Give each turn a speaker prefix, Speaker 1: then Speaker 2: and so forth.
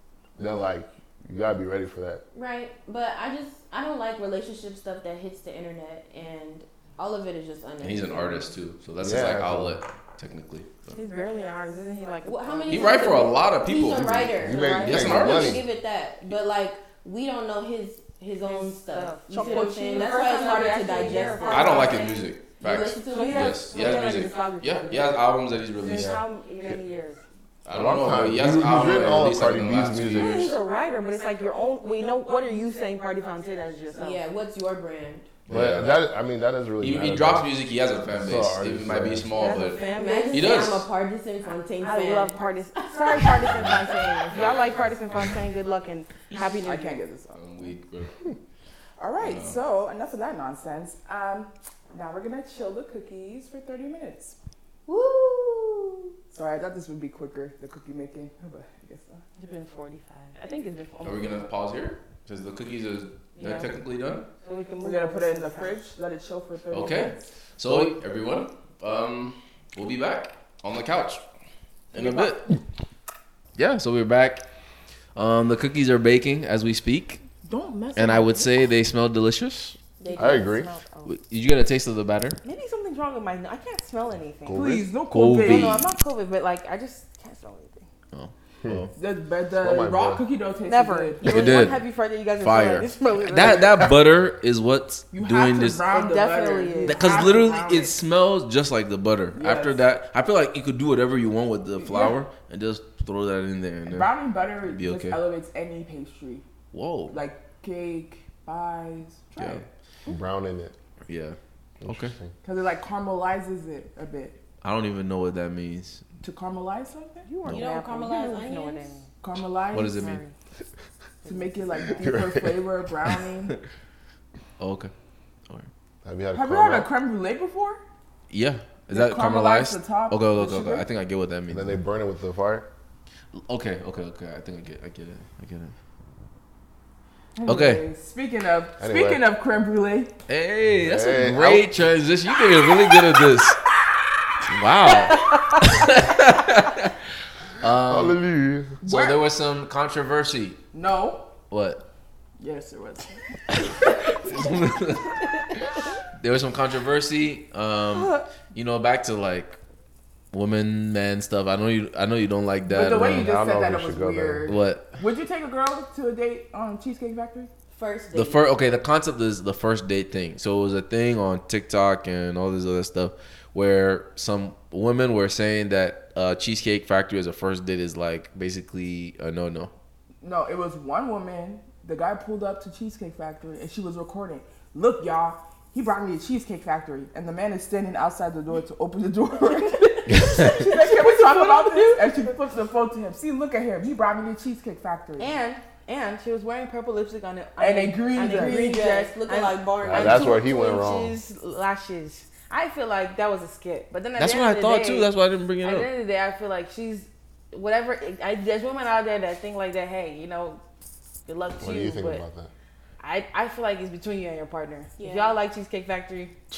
Speaker 1: then like you gotta be ready for that.
Speaker 2: Right, but I just I don't like relationship stuff that hits the internet, and all of it is just unnecessary.
Speaker 3: And he's an artist too, so that's
Speaker 1: Yeah,
Speaker 3: his like
Speaker 1: bro.
Speaker 3: outlet technically. So.
Speaker 4: He's barely an artist, isn't he? Like,
Speaker 2: Well, how many
Speaker 3: He write for a lot of people.
Speaker 2: He's a writer.
Speaker 1: You make-
Speaker 2: right?
Speaker 3: you make
Speaker 2: I'm gonna
Speaker 1: money.
Speaker 2: give it that, but like we don't know his his own stuff. You see
Speaker 4: Choco
Speaker 2: what I'm saying?
Speaker 4: Chino.
Speaker 2: That's why it's harder to
Speaker 4: Actually, yeah.
Speaker 2: digest.
Speaker 3: I don't like his music. Facts.
Speaker 2: You listen
Speaker 4: So
Speaker 2: to
Speaker 4: he
Speaker 2: him?
Speaker 3: Yes,
Speaker 4: has-
Speaker 3: he has music. Yeah, he has albums that he's released.
Speaker 4: Since how many years?
Speaker 3: I don't know,
Speaker 1: Long
Speaker 3: but
Speaker 1: time.
Speaker 3: he has
Speaker 1: He's- he's
Speaker 3: albums
Speaker 1: written
Speaker 3: that
Speaker 1: all of
Speaker 3: released like,
Speaker 1: Cardi
Speaker 3: in the
Speaker 1: B's
Speaker 3: last two
Speaker 1: music.
Speaker 4: Yeah,
Speaker 3: years.
Speaker 4: he's a writer, but it's like your own. Wait, no, what are you saying? Party Fontaine as yourself.
Speaker 2: Yeah, what's your brand?
Speaker 1: But
Speaker 3: Yeah.
Speaker 1: that I mean that doesn't really.
Speaker 3: He,
Speaker 1: matter,
Speaker 3: he drops
Speaker 1: though.
Speaker 3: music. He has a fan
Speaker 1: So
Speaker 3: base.
Speaker 1: artists,
Speaker 3: It might be
Speaker 1: yeah.
Speaker 3: small,
Speaker 4: That's a
Speaker 3: but
Speaker 4: fan base.
Speaker 2: Imagine
Speaker 3: He
Speaker 2: saying
Speaker 3: does.
Speaker 2: I'm a partisan Fontaine
Speaker 4: I
Speaker 2: fan.
Speaker 4: love Partisan. Sorry, Partisan Fontaine. If y'all like Partisan Fontaine, good luck and happy new
Speaker 5: I can't
Speaker 4: year.
Speaker 5: get this up.
Speaker 3: I'm weak, bro.
Speaker 5: All right, so enough of that nonsense. Um, now we're gonna chill the cookies for 30 minutes.
Speaker 2: Woo!
Speaker 5: Sorry, I thought this would be quicker, the cookie making, but I guess not.
Speaker 4: It's been 45. I think it's been 45.
Speaker 3: Are we gonna pause here? Because the cookies are they're
Speaker 4: Yeah.
Speaker 3: technically done.
Speaker 4: So we can
Speaker 5: We're
Speaker 4: move
Speaker 5: gonna
Speaker 4: on
Speaker 5: put
Speaker 4: to
Speaker 5: it in the
Speaker 4: something.
Speaker 5: fridge, let it chill for 30
Speaker 3: Okay.
Speaker 5: minutes.
Speaker 3: So everyone, um, we'll be back on the couch in a bit. Yeah, so we're back. Um, the cookies are baking as we speak,
Speaker 4: Don't mess
Speaker 3: and
Speaker 4: with
Speaker 3: I would say they smell delicious.
Speaker 4: They
Speaker 1: I
Speaker 4: can't
Speaker 1: agree.
Speaker 4: smell- oh.
Speaker 3: Did you get a taste of the batter?
Speaker 4: Maybe something's wrong with my nose. I can't smell anything.
Speaker 1: Cool.
Speaker 5: Please, no
Speaker 3: Kobe.
Speaker 4: No,
Speaker 5: COVID.
Speaker 4: no, I'm not COVID, but like I just can't smell anything.
Speaker 5: The, but
Speaker 3: Oh
Speaker 1: Smell my
Speaker 5: the raw
Speaker 1: breath.
Speaker 5: cookie don't taste
Speaker 4: Never.
Speaker 5: good.
Speaker 3: It
Speaker 4: was
Speaker 3: did.
Speaker 4: One happy Friday, you guys are
Speaker 3: Fire.
Speaker 4: Like, smelling
Speaker 3: That that butter is what's
Speaker 5: You
Speaker 3: doing
Speaker 5: have to
Speaker 3: this.
Speaker 5: brown
Speaker 4: It
Speaker 5: the
Speaker 4: definitely
Speaker 5: butter.
Speaker 4: is.
Speaker 5: You have
Speaker 3: Because
Speaker 5: to
Speaker 3: literally,
Speaker 5: brown
Speaker 3: it smells just like the butter.
Speaker 5: Yes.
Speaker 3: After that, I feel like you could do whatever you want with the flour and just throw that in there. And then,
Speaker 5: browning butter
Speaker 3: Be
Speaker 5: just
Speaker 3: okay.
Speaker 5: elevates any pastry,
Speaker 3: whoa.
Speaker 5: like cake, pies. Try
Speaker 3: Yeah.
Speaker 5: it.
Speaker 1: brown in it.
Speaker 3: Yeah. Okay.
Speaker 1: Interesting.
Speaker 5: Because it like caramelizes it a bit.
Speaker 3: I don't even know what that means.
Speaker 5: To caramelize something?
Speaker 4: You are
Speaker 2: You don't caramelize
Speaker 4: baffled. You don't know what that
Speaker 2: onions?
Speaker 4: means.
Speaker 5: Caramelize
Speaker 3: What does it mean?
Speaker 5: to make it like deeper flavor, browning.
Speaker 3: Oh, okay.
Speaker 1: Have you had
Speaker 5: Have you
Speaker 1: caramel?
Speaker 5: had a creme brulee before?
Speaker 3: Yeah. Is
Speaker 5: They
Speaker 3: that
Speaker 5: caramelize the
Speaker 3: caramelized?
Speaker 5: top
Speaker 3: Okay,
Speaker 5: with
Speaker 3: okay, okay,
Speaker 5: sugar?
Speaker 3: okay. I think I get what that
Speaker 1: and
Speaker 3: means.
Speaker 1: then they burn it with the fire.
Speaker 3: Okay, okay, okay. I think I get, I get it. I get it. Okay.
Speaker 5: Anyway, Speaking of
Speaker 1: Anyway.
Speaker 5: speaking of creme brulee,
Speaker 3: Hey, that's
Speaker 1: Hey,
Speaker 3: a
Speaker 1: I
Speaker 3: great transition. You think you're really good at this? Wow.
Speaker 4: Um,
Speaker 1: Hallelujah.
Speaker 3: So there was some controversy.
Speaker 5: no.
Speaker 3: What?
Speaker 5: Yes, there was.
Speaker 3: There was some controversy. Um, you know, back to like woman, man stuff. I know you. I know you don't like that.
Speaker 5: But the way
Speaker 3: around-
Speaker 5: you
Speaker 1: I don't
Speaker 5: just said
Speaker 1: know if
Speaker 5: that
Speaker 1: we
Speaker 5: it was
Speaker 1: should go there.
Speaker 5: weird.
Speaker 3: what?
Speaker 5: Would you take a girl to a date on Cheesecake Factory?
Speaker 2: First,
Speaker 3: The
Speaker 2: date.
Speaker 3: first, okay, the concept is the first date thing. So it was a thing on TikTok and all this other stuff where some women were saying that uh, Cheesecake Factory as a first date is like basically a no no.
Speaker 5: No, it was one woman. The guy pulled up to Cheesecake Factory and she was recording. Look, y'all, he brought me to Cheesecake Factory, and the man is standing outside the door to open the door. She's like, "Can we talk about this?" And she puts the phone to him. See, look at him. He brought me to Cheesecake Factory.
Speaker 4: And and she was wearing purple lipstick on it.
Speaker 5: And a green dress.
Speaker 2: green dress looking
Speaker 4: And-
Speaker 2: like Barney.
Speaker 1: Nah,
Speaker 4: and
Speaker 1: that's
Speaker 4: two-
Speaker 1: where he
Speaker 4: two
Speaker 1: went wrong.
Speaker 4: inches Lashes. I feel like that was a skit, but then at
Speaker 3: That's
Speaker 4: the
Speaker 3: what I
Speaker 4: end of
Speaker 3: thought
Speaker 4: the
Speaker 3: too.
Speaker 4: day-
Speaker 3: That's why I didn't bring it
Speaker 4: At the
Speaker 3: up.
Speaker 4: end of the day, I feel like she's whatever. I, there's women out there that think like that. Hey, you know, good luck to
Speaker 1: What do
Speaker 4: you,
Speaker 1: you think
Speaker 4: but
Speaker 1: about that?
Speaker 4: I, I feel like it's between you and your partner.
Speaker 2: Yeah.
Speaker 4: If y'all like Cheesecake Factory,